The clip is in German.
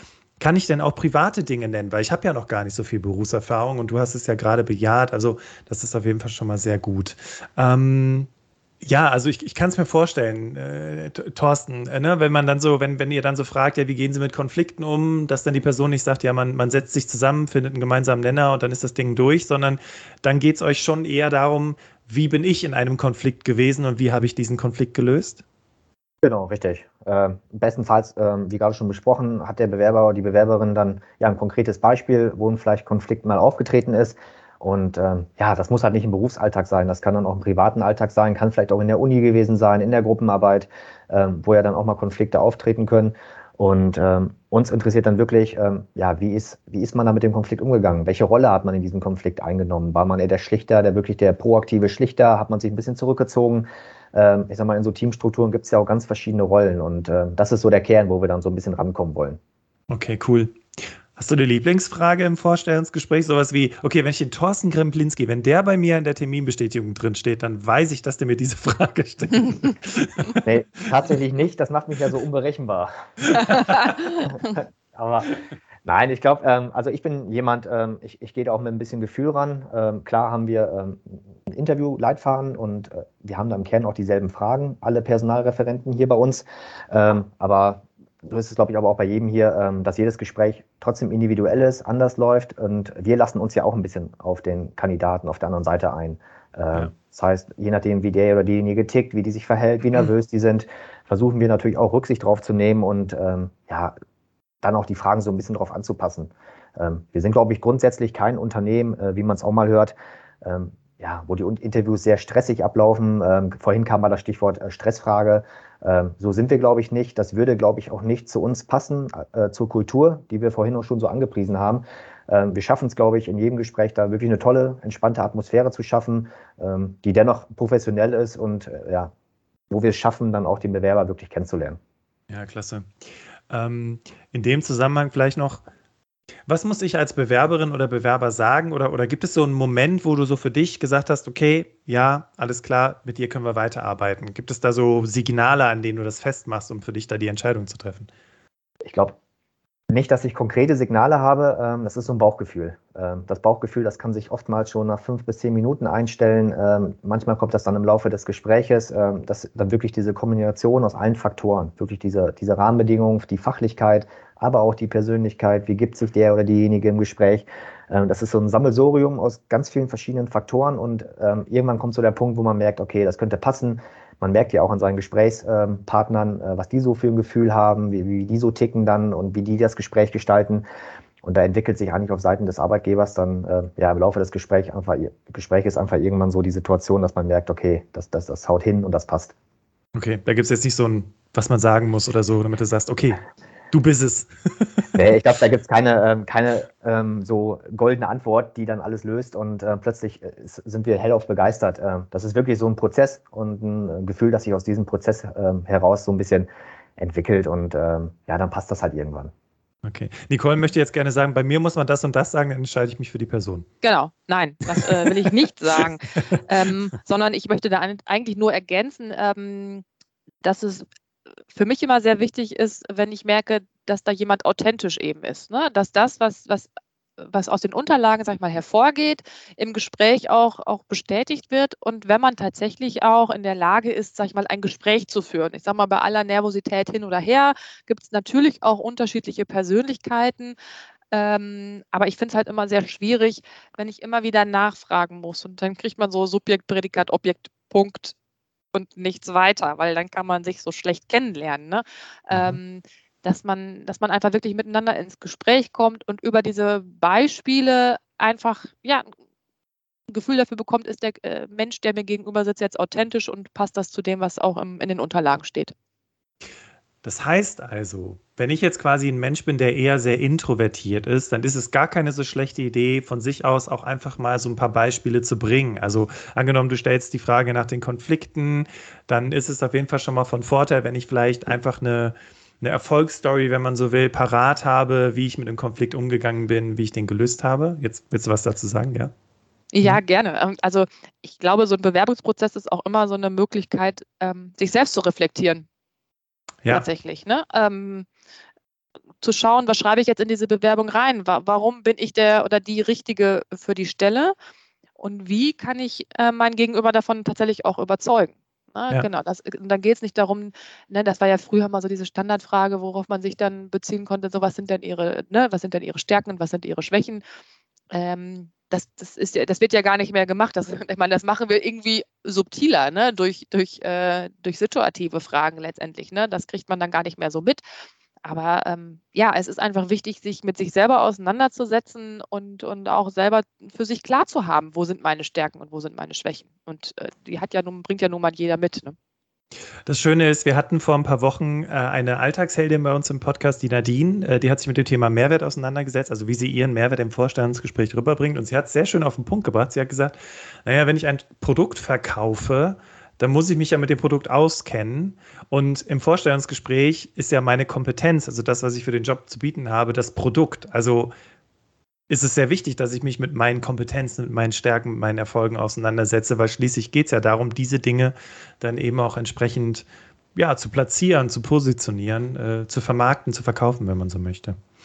kann ich denn auch private Dinge nennen? Weil ich habe ja noch gar nicht so viel Berufserfahrung und du hast es ja gerade bejaht. Also das ist auf jeden Fall schon mal sehr gut. Ähm, ja, also ich, ich kann es mir vorstellen, äh, Thorsten, äh, ne, wenn man dann so, wenn, wenn ihr dann so fragt, ja, wie gehen Sie mit Konflikten um, dass dann die Person nicht sagt, ja, man, man setzt sich zusammen, findet einen gemeinsamen Nenner und dann ist das Ding durch, sondern dann geht es euch schon eher darum, wie bin ich in einem Konflikt gewesen und wie habe ich diesen Konflikt gelöst? Genau, richtig. Äh, bestenfalls, äh, wie gerade schon besprochen, hat der Bewerber oder die Bewerberin dann ja ein konkretes Beispiel, wo ein vielleicht Konflikt mal aufgetreten ist und ähm, ja, das muss halt nicht im Berufsalltag sein, das kann dann auch im privaten Alltag sein, kann vielleicht auch in der Uni gewesen sein, in der Gruppenarbeit, ähm, wo ja dann auch mal Konflikte auftreten können. Und ähm, uns interessiert dann wirklich, ähm, ja, wie ist, wie ist man da mit dem Konflikt umgegangen? Welche Rolle hat man in diesem Konflikt eingenommen? War man eher der Schlichter, der wirklich der proaktive Schlichter? Hat man sich ein bisschen zurückgezogen? Ähm, ich sag mal, in so Teamstrukturen gibt es ja auch ganz verschiedene Rollen und äh, das ist so der Kern, wo wir dann so ein bisschen rankommen wollen. Okay, cool. Hast du eine Lieblingsfrage im Vorstellungsgespräch? Sowas wie, okay, wenn ich den Thorsten Gremplinski, wenn der bei mir in der Terminbestätigung drin steht, dann weiß ich, dass der mir diese Frage stellt. nee, tatsächlich nicht. Das macht mich ja so unberechenbar. Aber nein, ich glaube, ähm, also ich bin jemand, ähm, ich, ich gehe da auch mit ein bisschen Gefühl ran. Ähm, klar haben wir ähm, ein Interview-Leitfaden und äh, wir haben da im Kern auch dieselben Fragen, alle Personalreferenten hier bei uns. Ähm, aber so ist es, glaube ich, aber auch bei jedem hier, ähm, dass jedes Gespräch trotzdem individuell ist, anders läuft. Und wir lassen uns ja auch ein bisschen auf den Kandidaten auf der anderen Seite ein. Äh, ja. Das heißt, je nachdem, wie der oder diejenige tickt, wie die sich verhält, wie nervös die sind, versuchen wir natürlich auch Rücksicht drauf zu nehmen und ähm, ja, dann auch die Fragen so ein bisschen drauf anzupassen. Ähm, wir sind, glaube ich, grundsätzlich kein Unternehmen, äh, wie man es auch mal hört, ja, wo die Interviews sehr stressig ablaufen. Ähm, vorhin kam mal das Stichwort äh, Stressfrage. Ähm, so sind wir, glaube ich, nicht. Das würde, glaube ich, auch nicht zu uns passen, äh, zur Kultur, die wir vorhin auch schon so angepriesen haben. Ähm, wir schaffen es, glaube ich, in jedem Gespräch da wirklich eine tolle, entspannte Atmosphäre zu schaffen, ähm, die dennoch professionell ist und äh, ja, wo wir es schaffen, dann auch den Bewerber wirklich kennenzulernen. Ja, klasse. Ähm, in dem Zusammenhang vielleicht noch, was muss ich als Bewerberin oder Bewerber sagen? Oder, oder gibt es so einen Moment, wo du so für dich gesagt hast, okay, ja, alles klar, mit dir können wir weiterarbeiten? Gibt es da so Signale, an denen du das festmachst, um für dich da die Entscheidung zu treffen? Ich glaube, nicht, dass ich konkrete Signale habe, ähm, das ist so ein Bauchgefühl. Ähm, das Bauchgefühl, das kann sich oftmals schon nach fünf bis zehn Minuten einstellen. Ähm, manchmal kommt das dann im Laufe des Gespräches, dass dann wirklich diese Kombination aus allen Faktoren, wirklich diese, diese Rahmenbedingungen, die Fachlichkeit, aber auch die Persönlichkeit, wie gibt sich der oder diejenige im Gespräch. Ähm, das ist so ein Sammelsorium aus ganz vielen verschiedenen Faktoren und ähm, irgendwann kommt so der Punkt, wo man merkt, okay, das könnte passen man merkt ja auch an seinen Gesprächspartnern, äh, was die so für ein Gefühl haben, wie, die so ticken dann und wie die das Gespräch gestalten. Und da entwickelt sich eigentlich auf Seiten des Arbeitgebers dann äh, ja im Laufe des Gesprächs einfach, Gesprächs einfach irgendwann so die Situation, dass man merkt, okay, das, das, das haut hin und das passt. Okay, da gibt es jetzt nicht so ein, was man sagen muss oder so, damit du sagst, okay, Du bist es. nee, ich glaube, da gibt es keine, ähm, keine ähm, so goldene Antwort, die dann alles löst und äh, plötzlich äh, sind wir hellauf begeistert. Äh, das ist wirklich so ein Prozess und ein äh, Gefühl, das sich aus diesem Prozess ähm, heraus so ein bisschen entwickelt und ähm, ja, dann passt das halt irgendwann. Okay. Nicole möchte jetzt gerne sagen, bei mir muss man das und das sagen, dann entscheide ich mich für die Person. Genau, nein, das äh, will ich nicht sagen, ähm, sondern ich möchte da eigentlich nur ergänzen, ähm, dass es für mich immer sehr wichtig ist, wenn ich merke, dass da jemand authentisch eben ist. Ne? Dass das, was, was, was aus den Unterlagen, sag ich mal, hervorgeht, im Gespräch auch, auch bestätigt wird. Und wenn man tatsächlich auch in der Lage ist, sag ich mal, ein Gespräch zu führen. Ich sage mal, bei aller Nervosität hin oder her gibt es natürlich auch unterschiedliche Persönlichkeiten. Ähm, aber ich finde es halt immer sehr schwierig, wenn ich immer wieder nachfragen muss. Und dann kriegt man so Subjekt, Prädikat, Objekt, Punkt und nichts weiter, weil dann kann man sich so schlecht kennenlernen. Ne? Mhm. Ähm, dass man, dass man einfach wirklich miteinander ins Gespräch kommt und über diese Beispiele einfach, ja, ein Gefühl dafür bekommt, ist der äh, Mensch, der mir gegenüber sitzt, jetzt authentisch und passt das zu dem, was auch im, in den Unterlagen steht. Das heißt also, wenn ich jetzt quasi ein Mensch bin, der eher sehr introvertiert ist, dann ist es gar keine so schlechte Idee, von sich aus auch einfach mal so ein paar Beispiele zu bringen. Also angenommen, du stellst die Frage nach den Konflikten, dann ist es auf jeden Fall schon mal von Vorteil, wenn ich vielleicht einfach eine, eine Erfolgsstory, wenn man so will, parat habe, wie ich mit einem Konflikt umgegangen bin, wie ich den gelöst habe. Jetzt willst du was dazu sagen, ja? Ja, mhm. gerne. Ähm, also ich glaube, so ein Bewerbungsprozess ist auch immer so eine Möglichkeit, ähm, sich selbst zu reflektieren ja. tatsächlich. Ne? Ähm, zu schauen, was schreibe ich jetzt in diese Bewerbung rein? Warum bin ich der oder die Richtige für die Stelle? Und wie kann ich äh, mein Gegenüber davon tatsächlich auch überzeugen? Ne? Ja. Genau, das, dann geht es nicht darum, ne, das war ja früher mal so diese Standardfrage, worauf man sich dann beziehen konnte, so was sind denn ihre, ne, was sind denn ihre Stärken und was sind ihre Schwächen? Ähm, das, das, ist ja, das wird ja gar nicht mehr gemacht. Das, ich meine, das machen wir irgendwie subtiler, ne? durch, durch, äh, durch situative Fragen letztendlich. Ne? Das kriegt man dann gar nicht mehr so mit. Aber ähm, ja, es ist einfach wichtig, sich mit sich selber auseinanderzusetzen und, und auch selber für sich klar zu haben, wo sind meine Stärken und wo sind meine Schwächen. Und äh, die hat ja nun, bringt ja nun mal jeder mit. Ne? Das Schöne ist, wir hatten vor ein paar Wochen äh, eine Alltagsheldin bei uns im Podcast, die Nadine, äh, die hat sich mit dem Thema Mehrwert auseinandergesetzt, also wie sie ihren Mehrwert im Vorstandsgespräch rüberbringt. Und sie hat es sehr schön auf den Punkt gebracht. Sie hat gesagt, naja, wenn ich ein Produkt verkaufe, dann muss ich mich ja mit dem Produkt auskennen. Und im Vorstellungsgespräch ist ja meine Kompetenz, also das, was ich für den Job zu bieten habe, das Produkt. Also ist es sehr wichtig, dass ich mich mit meinen Kompetenzen, mit meinen Stärken, mit meinen Erfolgen auseinandersetze, weil schließlich geht es ja darum, diese Dinge dann eben auch entsprechend ja, zu platzieren, zu positionieren, äh, zu vermarkten, zu verkaufen, wenn man so möchte.